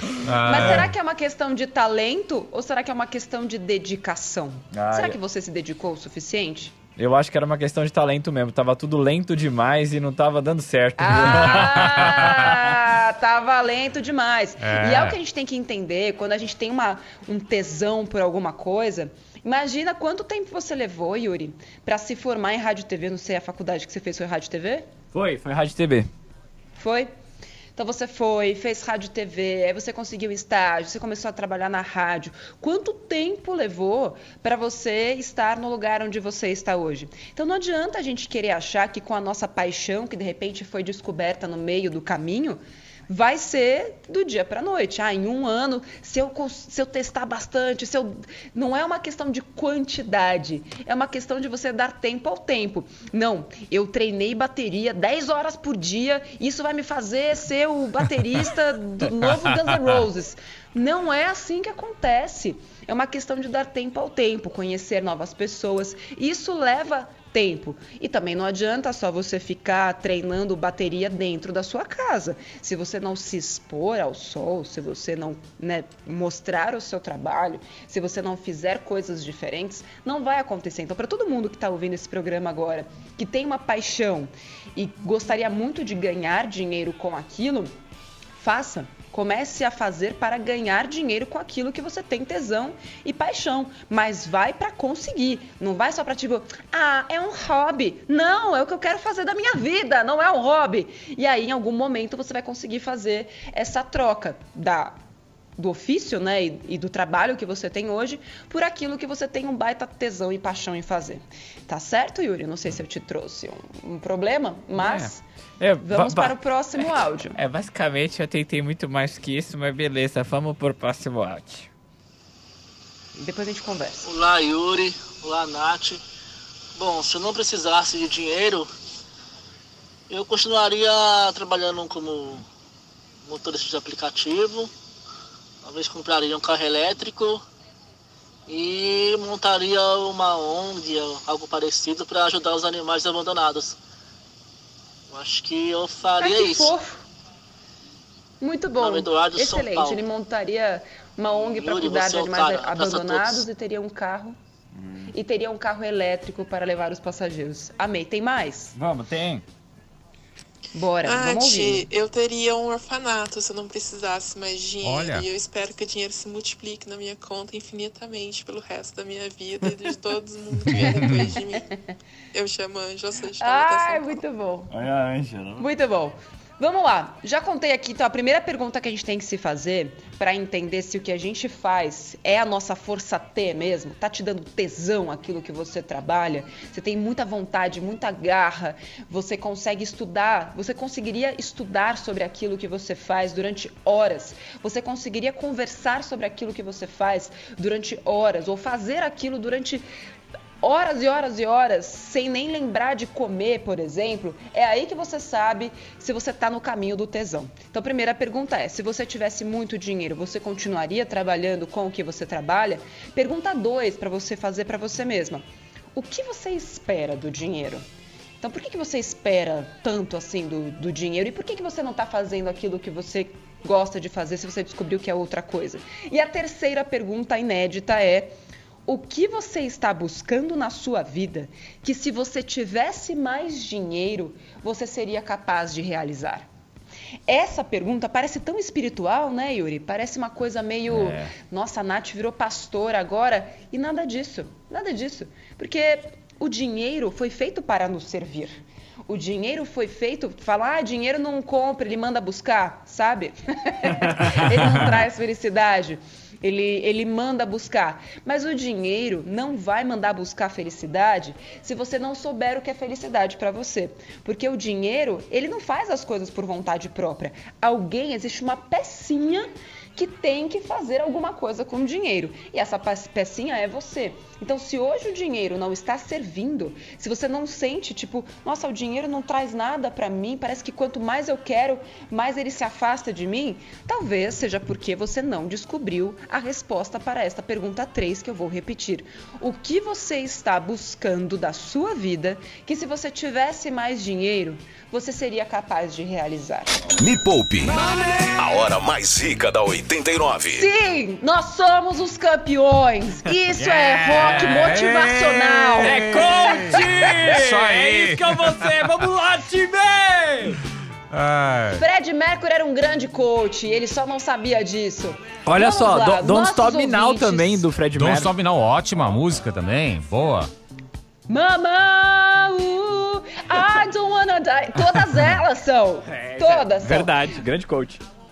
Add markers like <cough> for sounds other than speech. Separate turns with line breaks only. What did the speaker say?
Ah,
Mas será que é uma questão de talento ou será que é uma questão de dedicação?
Ah,
será
é.
que você se dedicou o suficiente?
Eu acho que era uma questão de talento mesmo. Tava tudo lento demais e não tava dando certo.
Ah, tava lento demais.
É.
E é o que a gente tem que entender quando a gente tem uma, um tesão por alguma coisa. Imagina quanto tempo você levou, Yuri, pra se formar em rádio e TV. Não sei, a faculdade que você fez foi rádio e TV?
Foi, foi Rádio TV.
Foi? Então você foi, fez rádio TV, aí você conseguiu estágio, você começou a trabalhar na rádio. Quanto tempo levou para você estar no lugar onde você está hoje? Então não adianta a gente querer achar que com a nossa paixão, que de repente foi descoberta no meio do caminho, vai ser do dia para noite. Ah, em um ano, se eu, se eu testar bastante, se eu... não é uma questão de quantidade, é uma questão de você dar tempo ao tempo. Não, eu treinei bateria 10 horas por dia, isso vai me fazer ser o baterista do <laughs> novo Guns N' Roses. Não é assim que acontece. É uma questão de dar tempo ao tempo, conhecer novas pessoas. Isso leva tempo. E também não adianta só você ficar treinando bateria dentro da sua casa. Se você não se expor ao sol, se você não né, mostrar o seu trabalho, se você não fizer coisas diferentes, não vai acontecer. Então, para todo mundo que está ouvindo esse programa agora, que tem uma paixão e gostaria muito de ganhar dinheiro com aquilo, faça. Comece a fazer para ganhar dinheiro com aquilo que você tem tesão e paixão, mas vai para conseguir. Não vai só para tipo, ah, é um hobby. Não, é o que eu quero fazer da minha vida, não é um hobby. E aí em algum momento você vai conseguir fazer essa troca da do ofício, né, e, e do trabalho que você tem hoje, por aquilo que você tem um baita tesão e paixão em fazer. Tá certo, Yuri? Não sei se eu te trouxe um, um problema, mas
É,
vamos para o próximo áudio.
É, basicamente eu tentei muito mais que isso, mas beleza, vamos pro próximo áudio.
Depois a gente conversa.
Olá, Yuri. Olá, Nath. Bom, se eu não precisasse de dinheiro, eu continuaria trabalhando como motorista de aplicativo. Talvez compraria um carro elétrico e montaria uma ONG, ou algo parecido, para ajudar os animais abandonados. Eu acho que eu
Ai,
faria
que
isso.
fofo. Muito bom.
Nome Eduardo, São
Excelente.
Paulo.
Ele montaria uma ONG para cuidar de
é o
animais
cara.
Abandonados e teria um carro. E teria um carro elétrico para levar os passageiros. Amei. Tem mais?
Vamos, tem.
Bora, vamos
Nath,
ouvir.
eu teria um orfanato se eu não precisasse mais de dinheiro.
Olha.
E eu espero que o dinheiro se multiplique na minha conta infinitamente pelo resto da minha vida e de todo mundo que vier depois de mim. <laughs> Eu chamo Anjo, eu sou de
Ai, muito bom.
Olha a Ângela.
Muito bom. Vamos lá. Já contei aqui, então a primeira pergunta que a gente tem que se fazer para entender se o que a gente faz é a nossa força T mesmo, tá te dando tesão aquilo que você trabalha, você tem muita vontade, muita garra, você consegue estudar, você conseguiria estudar sobre aquilo que você faz durante horas, você conseguiria conversar sobre aquilo que você faz durante horas? Ou fazer aquilo durante horas e horas e horas sem nem lembrar de comer, por exemplo, é aí que você sabe se você está no caminho do tesão. Então, a primeira pergunta é: se você tivesse muito dinheiro, você continuaria trabalhando com o que você trabalha? Pergunta 2 para você fazer para você mesma: o que você espera do dinheiro? Então, por que, que você espera tanto assim do, do dinheiro e por que, que você não está fazendo aquilo que você gosta de fazer se você descobriu que é outra coisa? E a terceira pergunta inédita é: o que você está buscando na sua vida que, se você tivesse mais dinheiro, você seria capaz de realizar? Essa pergunta parece tão espiritual, né, Yuri? Parece uma coisa meio.
É.
Nossa, a Nath virou pastora agora. E nada disso. Nada disso. Porque o dinheiro foi feito para nos servir. O dinheiro foi feito. Falar, ah, dinheiro não compra, ele manda buscar, sabe? <laughs> ele não traz felicidade. Ele, ele manda buscar. Mas o dinheiro não vai mandar buscar felicidade se você não souber o que é felicidade para você. Porque o dinheiro, ele não faz as coisas por vontade própria. Alguém, existe uma pecinha que tem que fazer alguma coisa com o dinheiro. E essa pe- pecinha é você. Então, se hoje o dinheiro não está servindo, se você não sente, tipo, nossa, o dinheiro não traz nada para mim, parece que quanto mais eu quero, mais ele se afasta de mim, talvez seja porque você não descobriu a resposta para esta pergunta 3 que eu vou repetir. O que você está buscando da sua vida que se você tivesse mais dinheiro, você seria capaz de realizar?
Me Poupe. A hora mais rica da 89.
Sim, nós somos os campeões. Isso é rock motivacional.
É coach!
Isso aí.
É isso que eu vou ser. Vamos lá, time!
Ai.
Fred Mercury era um grande coach, ele só não sabia disso.
Olha
Vamos
só,
lá,
Do- Don't
nossos
Stop Me Now também, do Fred
Don't
Mercury.
Stop Now, ótima música também. Boa.
Mama, uh, I don't wanna die. Todas elas são. Todas são.
É, Verdade, grande coach.